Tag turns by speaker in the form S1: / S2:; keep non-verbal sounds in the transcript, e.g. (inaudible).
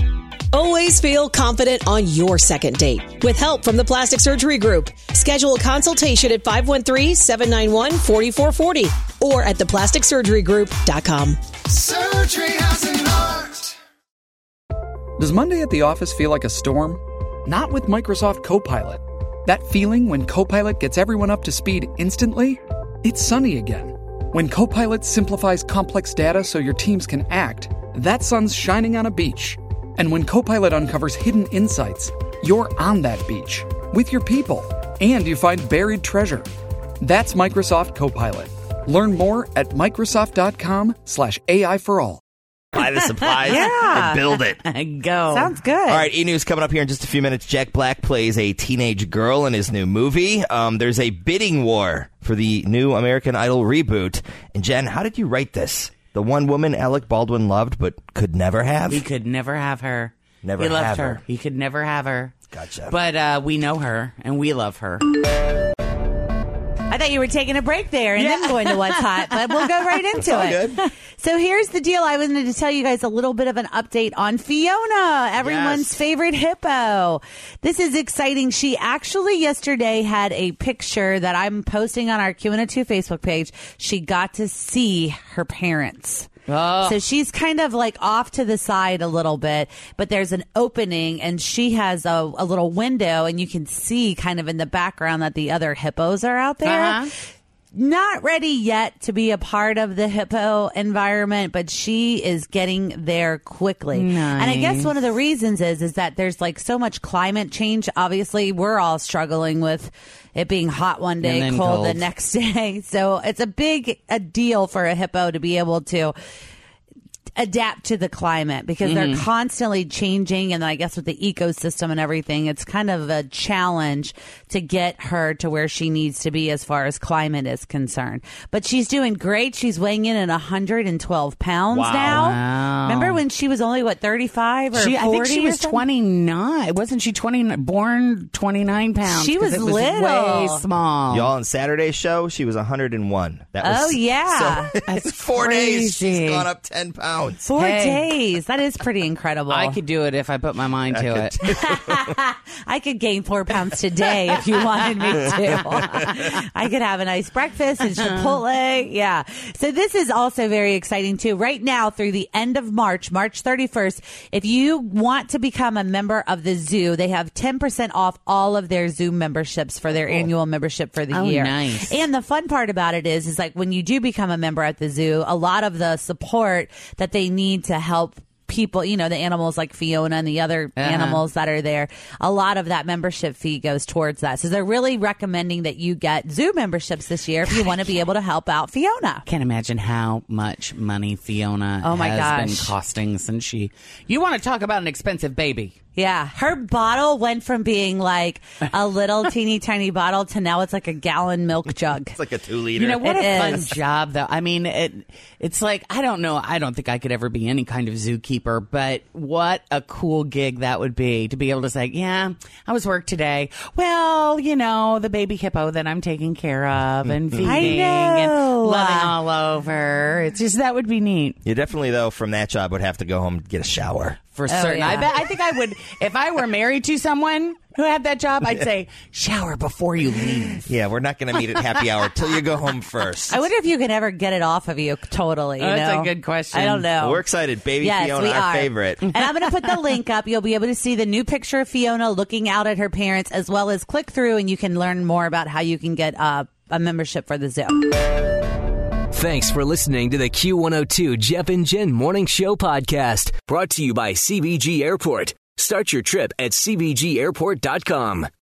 S1: Always feel confident on your second date with help from the Plastic Surgery Group. Schedule a consultation at 513-791-4440 or at theplasticsurgerygroup.com.
S2: Surgery has an art.
S3: Does Monday at the office feel like a storm? Not with Microsoft Copilot. That feeling when Copilot gets everyone up to speed instantly? It's sunny again. When Copilot simplifies complex data so your teams can act, that sun's shining on a beach. And when Copilot uncovers hidden insights, you're on that beach with your people and you find buried treasure. That's Microsoft Copilot. Learn more at Microsoft.com/slash AI for all.
S4: buy the supplies and build it.
S5: (laughs) go.
S6: Sounds good.
S4: All right, e news coming up here in just a few minutes. Jack Black plays a teenage girl in his new movie. Um, there's a bidding war for the new American Idol reboot. And Jen, how did you write this? The one woman Alec Baldwin loved but could never have.
S5: He could never have her.
S4: Never
S5: he loved
S4: have her.
S5: He could never have her.
S4: Gotcha.
S5: But uh, we know her and we love her.
S6: I thought you were taking a break there and then going to what's hot, but we'll go
S1: (laughs)
S6: right into it. So here's the deal. I wanted to tell you guys a little bit of an update on Fiona, everyone's favorite hippo. This is exciting. She actually yesterday had a picture that I'm posting on our Q and A two Facebook page. She got to see her parents.
S5: Ah.
S6: So she's kind of like off to the side a little bit, but there's an opening and she has a, a little window and you can see kind of in the background that the other hippos are out there.
S5: Uh-huh.
S6: Not ready yet to be a part of the hippo environment, but she is getting there quickly. And I guess one of the reasons is is that there's like so much climate change. Obviously, we're all struggling with it being hot one day,
S5: then
S6: cold, the
S5: cold.
S6: next (laughs) day. So it's a big a deal for a hippo to be able to adapt to the climate because they're
S5: Mm-hmm.
S6: constantly changing and I guess with the ecosystem and everything it's kind of a challenge to get her to where she needs to be as far as climate is concerned but she's doing great she's weighing in at 112 pounds now remember when she was only what 35 or
S5: She,
S6: 40
S5: I think she
S6: or
S5: was
S6: something?
S5: 29. Wasn't she 29? Born 29 pounds.
S6: She
S5: 'cause
S6: was
S5: it
S6: little.
S5: Way small.
S4: Y'all on Saturday's show, she was 101. That was (laughs)
S6: oh yeah
S4: So it's four days.
S5: crazy.
S4: She's gone up 10 pounds.
S6: four
S5: Hey.
S6: days that is pretty incredible
S5: I could do it if I put my mind to it.
S6: I could gain four pounds today if you wanted me to. (laughs) I could have a nice breakfast and
S5: Uh-huh.
S6: Chipotle. Yeah. So this is also very exciting too. Right now through the end of March, March 31st, if you want to become a member of the zoo, they have 10% off all of their zoo memberships for their annual membership for the
S5: Oh,
S6: year.
S5: nice.
S6: And the fun part about it is, is like when you do become a member at the zoo, a lot of the support that they need to help people, you know, the animals like Fiona and the other
S5: Uh-huh.
S6: animals that are there, a lot of that membership fee goes towards that. So they're really recommending that you get zoo memberships this year if you want to be able to help out Fiona.
S5: Can't imagine how much money Fiona
S6: Oh, my
S5: has been
S6: gosh.
S5: costing since she. You want to talk about an expensive baby?
S6: Yeah. Her bottle went from being like
S5: (laughs)
S6: a little teeny tiny bottle to now it's like a gallon milk jug.
S4: It's like a two liter.
S5: You know Uh, what
S6: It
S5: a
S6: is.
S5: fun job though. I mean, it it's like I don't know. I don't think I could ever be any kind of zookeeper, but what a cool gig that would be to be able to say, "Yeah, I was work today. Well, you know, the baby hippo that I'm taking care of (laughs) and feeding and
S6: know.
S5: loving all over. It's just that would be neat
S4: you definitely, though, from that job would have to go home and get a shower.
S5: for
S6: Oh,
S5: certain. I
S6: yeah.
S5: bet. I think I would if I were married to someone who had that job. (laughs) I'd say shower before you leave.
S4: Yeah, we're not going to meet at happy hour till you go home first.
S6: (laughs) I wonder if you can ever get it off of you totally. You
S5: Oh, that's a
S6: know?
S5: good question.
S6: I don't know.
S4: We're excited, baby
S6: yes,
S4: Fiona,
S6: we
S4: our
S6: are. (laughs)
S4: favorite.
S6: and I'm going to put
S4: (laughs)
S6: the link up. You'll be able to see the new picture of Fiona looking out at her parents, as well as click through, and you can learn more about how you can get uh, a membership for the zoo.
S7: Thanks for listening to the Q102 Jeff and Jen Morning Show podcast, brought to you by CBG Airport. Start your trip at CBGAirport.com.